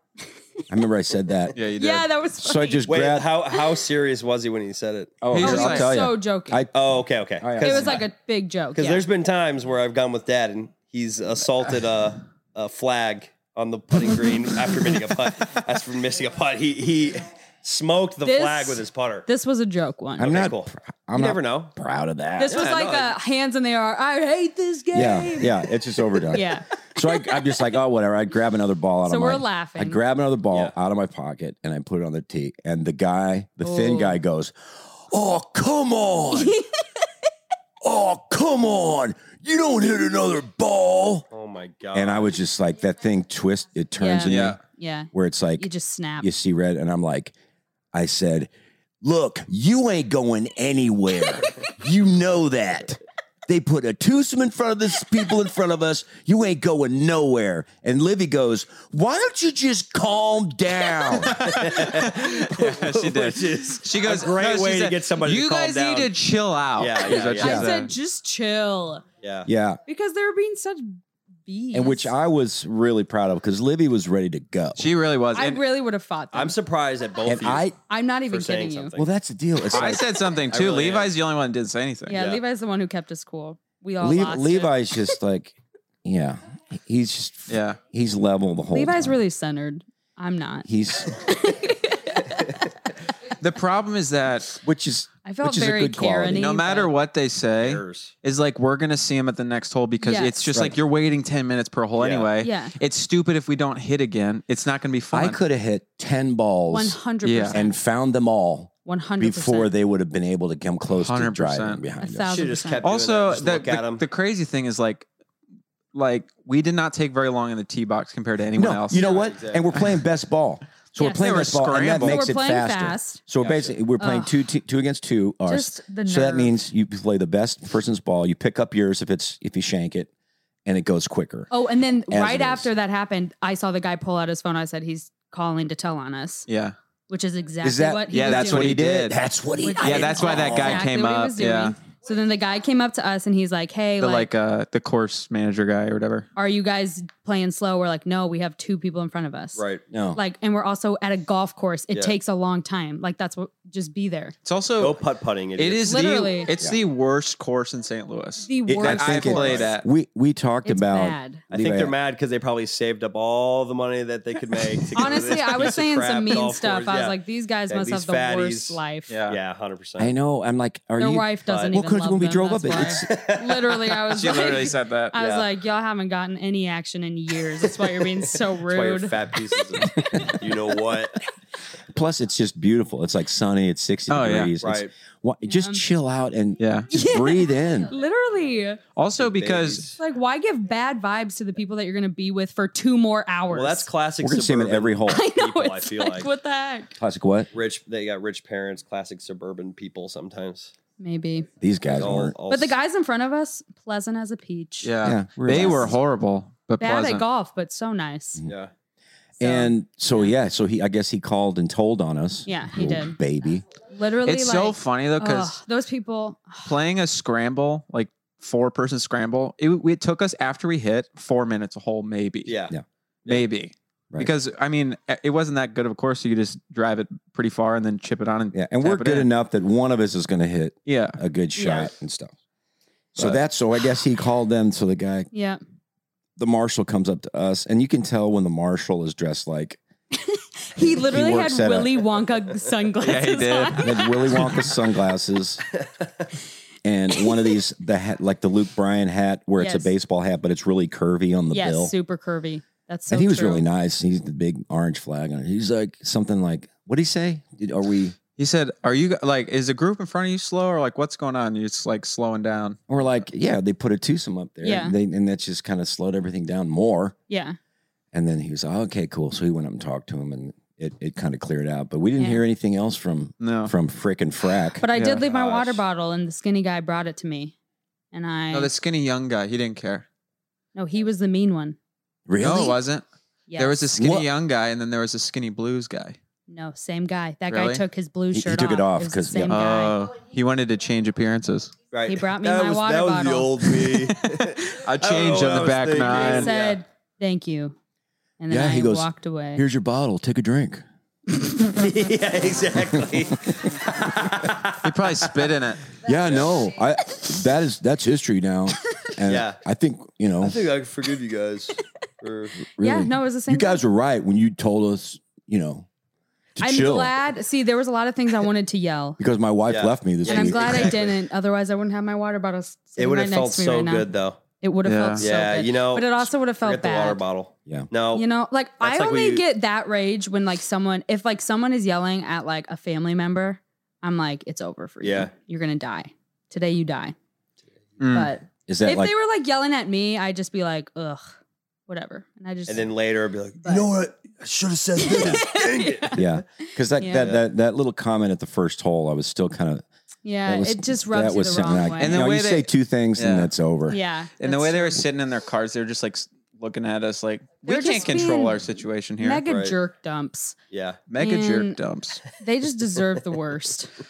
I remember I said that, Yeah, you did. Yeah, that was. so I funny. just Wait, grabbed. how how serious was he when he said it? Oh, He here, Oh, he was I'll was tell so you. joking. I Oh, okay, okay. Oh, yeah. it Because- was like a big joke. because yeah. there's been times where I've gone with dad and he's assaulted a, a flag on the putting green after missing a putt. As for missing a putt, he he smoked the This- flag with his putter. This was a joke one. I'm Okay, not. cool. pr- I'm you not never know. proud of that. this was Yeah, like no, a hands in the air. I hate this game. yeah, yeah. It's just overdone. Yeah. So I, I'm just like, oh, whatever. I'd grab another ball out So of we're my. laughing. I grab another ball Yeah. out of my pocket and I put it on the tee. And the guy, the thin Oh. guy, goes, "Oh come on! oh come on! You don't hit another ball!" Oh my god. And I was just like, that thing twist. It turns Yeah. in Yeah. me yeah. where it's like You just snap. you see red, and I'm like, I said, "Look, you ain't going anywhere. you know that." They put a twosome in front of this people in front of us. You ain't going nowhere. And Livy goes, "Why don't you just calm down?" Yeah, she did. Which is She goes. a great no, she way to said, get somebody to You calm guys down." need to chill out. Yeah, is yeah, what she I yeah. said, just chill. yeah. yeah, Because they were being such bees. and which I was really proud of because Livy was ready to go. She really was. I And really would have fought them. I'm I'm, surprised at both and of you I, not even for saying kidding you. something. well, that's the deal. It's I like said something I too. really Levi's the only one that didn't say anything. Yeah, Yeah. Levi's the one who kept us cool. We all Le- lost it. Levi's just like, yeah, he's just Yeah. he's level the whole. Levi's time. really centered. I'm not. he's The problem is that which is I felt which is very a good quality. Karen-y. no Levi. matter what they say, Errors. is like we're gonna see him at the next hole because Yes. it's just Right. like you're waiting ten minutes per hole Yeah. anyway. Yeah. It's stupid if we don't hit again. It's not gonna be fun. I could have hit ten balls 100%. Yeah. and found them all 100%. before they would have been able to come close to 100%. driving A behind us. thousand Should just percent. kept also doing that. Just the- look at the, him. the crazy thing is like like we did not take very long in the tee box compared to anyone No, else. you know Yeah, what? exactly. And we're playing best ball, so Yes. we're playing They were best ball, and that scrambled. makes So it we're playing faster. fast. So Gotcha. basically, we're playing Ugh. two t- two against two. Or Just the so that nerve. means you play the best person's ball. You pick up yours if it's if you shank it, and it goes quicker. Oh, and then As right it is. after that happened, I saw the guy pull out his phone. I said, he's calling to tell on us, Yeah. which is exactly Is that- what he yeah, was that's doing. what he did. That's what he. Oh, Which I is Yeah, that's why that guy exactly came what he up, was doing. yeah. So then the guy came up to us and he's like, hey, The like like, uh the course manager guy or whatever. are you guys playing slow? We're like, no, we have two people in front of us. right. No. Like, and we're also at a golf course. It Yeah. takes a long time. Like, that's what, just be there. It's also Go putt putting. it is Literally. the it's Yeah. the worst course in St. Louis. The It- worst. that I think it- played at. we we talked it's about. bad. I think Levi- they're mad because they probably saved up all the money that they could make. To go to Honestly, this I piece was of saying crap some mean golf stuff. course. I was Yeah. like, these guys Yeah, must these have the worst fatties. life. Yeah. yeah, hundred percent. I know. I'm like, are Their you? wife doesn't Well, even 'cause love when we them, drove that's up, why. literally, I was She like, literally said that. I was Yeah. like, y'all haven't gotten any action in years. That's why you're being so That's why you're rude. fat pieces. Of, you know what? Plus, it's just beautiful. It's like sunny. It's 60 Oh, yeah. degrees. It's- Right. wha- just Yeah. chill out and Yeah. just breathe in. Literally, it's Also Big because babies. like, why give bad vibes to the people that you're going to be with for two more hours? well, that's classic. We're gonna see him in suburban every hole. I know. people, I it's feel like, like. what the heck? Classic what? rich. They got rich parents. Classic suburban people. Sometimes. Maybe, These guys All- weren't. all but the guys in front of us, pleasant as a peach. yeah, Yeah, we're they nice. were horrible, but bad pleasant. at golf, but so nice. Yeah. So, and so yeah, so he I guess he called and told on us. Yeah, he Little did. Baby. literally, it's like, so funny though because ugh, those people. playing a scramble, like four person scramble, it, it took us after we hit four minutes a hole, maybe. Yeah. Maybe. Right. Because I mean, e- it wasn't that good of a course. So you could just drive it pretty far and then chip it on. And Yeah. And Tap we're it good in. enough that one of us is gonna hit yeah, a good Yeah. shot and stuff. So But- that's so I guess he called them. So the guy Yeah, the marshal comes up to us and you can tell when the marshal is dressed like he literally had works at a- Willy Wonka sunglasses. Yeah, he did. on. He had Willy Wonka sunglasses and one of these the hat like the Luke Bryan hat where it's Yes. a baseball hat but it's really curvy on the yes, bill. super curvy. That's so. and he was true. really nice. He's the big orange flag on it. He's like something like what did he say? Did, are we? And he said, "Are you g- like is the group in front of you slow or like what's going on? You're just like slowing down." We're like yeah, they put a twosome up there. Yeah. They, and that just kind of slowed everything down more. Yeah, And then he was like, okay, cool. So he went up and talked to him, and it, it kind of cleared out. But we didn't Yeah. hear anything else from No, from frickin' frack. but I Yeah. did leave my water Gosh. bottle, and the skinny guy brought it to me, and I no, the skinny young guy, he didn't care. No, he was the mean one. really? No, it wasn't. Yeah. There was a skinny What? young guy, and then there was a skinny blues guy. no same guy. That guy Really? took his blue He- he shirt. took it off was the 'cause- yeah. same Oh, guy. he wanted to change appearances. Right. He brought me that my was, water that bottle. was the old me. I don't changed know on what I the was back thinking. I nine. Yeah. said, "Thank you," and then Yeah, I he goes, walked away. Here's your bottle. Take a drink. yeah, exactly. He probably spit in it. yeah, no, I that is that's history now. And Yeah. I think you know. I think I can forgive you guys. For, Really, Yeah, no, it was the same. you guys were right when you told us. You know, to I'm chill glad. See, there was a lot of things I wanted to yell, because my wife Yeah. left me this and I'm week. glad I Exactly. didn't. Otherwise, I wouldn't have my water bottle. s- It sitting would right have next felt to me so right now. good though. It would have Yeah. felt so yeah, good. you know. but it also would have felt forget the water bad. bottle. Yeah. No. You know, like I That's like only we- get that rage when like someone, if like someone is yelling at like a family member, I'm like, it's over for you. Yeah. You're gonna die today. You die. Mm. But Is if that like they were like yelling at me, I'd just be like, ugh, whatever, and I just and then later I'd be like, But- what? I should have said yeah. yeah? Because that, Yeah. that that that little comment at the first hole, I was still kind of Yeah, that was it just rubs that you was the something wrong I- way. you And the know, way you they- say two things Yeah. and that's over. yeah, And the that's way they true. were sitting in their cars, they were just like s- looking at us like, we They're can't just control being our situation here. mega Right. jerk dumps. yeah. Mega jerk And- dumps. They just deserve the worst.